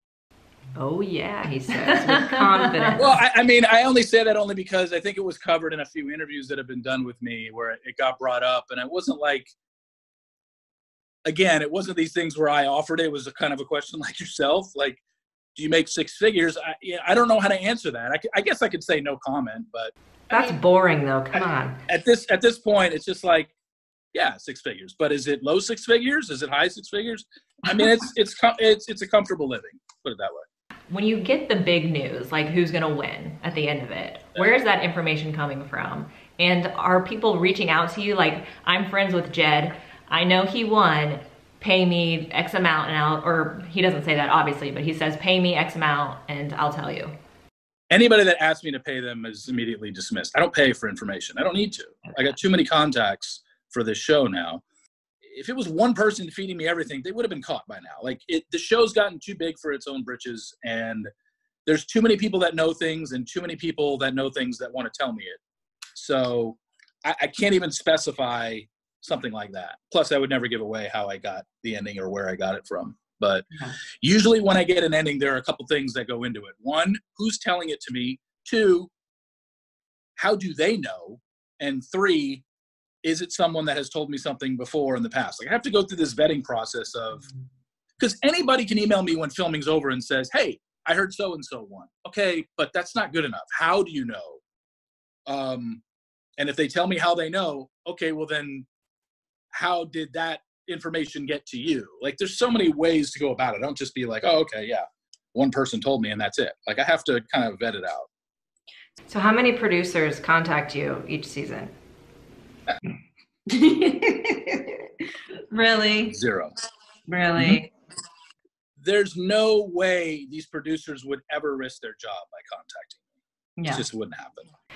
Oh yeah, he says with confidence. Well, I, I mean, I only say that only because I think it was covered in a few interviews that have been done with me where it got brought up, and it wasn't like, again, it wasn't these things where I offered it. It was a kind of a question like yourself, like, do you make six figures? I, yeah, I don't know how to answer that. I, I guess I could say no comment, but That's boring though. Come on. at this at this point, it's just like, yeah, six figures. But is it low six figures? Is it high six figures? I mean, it's it's it's it's a comfortable living. Put it that way. When you get the big news, like who's going to win at the end of it, where is that information coming from? And are people reaching out to you? Like, I'm friends with Jed. I know he won. Pay me X amount, and I'll, or he doesn't say that obviously, but he says, pay me X amount, and I'll tell you. anybody that asks me to pay them is immediately dismissed. I don't pay for information. I don't need to. I got too many contacts for this show now. If it was one person feeding me everything, they would have been caught by now. Like it, the show's gotten too big for its own britches, and there's too many people that know things, and too many people that know things that want to tell me it. So I, I can't even specify something like that. Plus, I would never give away how I got the ending or where I got it from. But Yeah. usually, when I get an ending, there are a couple things that go into it. One, who's telling it to me? Two, how do they know? And three, is it someone that has told me something before in the past? Like I have to go through this vetting process of because anybody can email me when filming's over and says, "Hey, I heard so and so won." Okay, but that's not good enough. How do you know? Um, and if they tell me how they know, okay, well then, how did that information get to you? Like, there's so many ways to go about it. Don't just be like, "Oh, okay, yeah, one person told me and that's it." Like, I have to kind of vet it out. So how many producers contact you each season? really? Zero. Really? Mm-hmm. There's no way these producers would ever risk their job by contacting me. Yeah. It just wouldn't happen.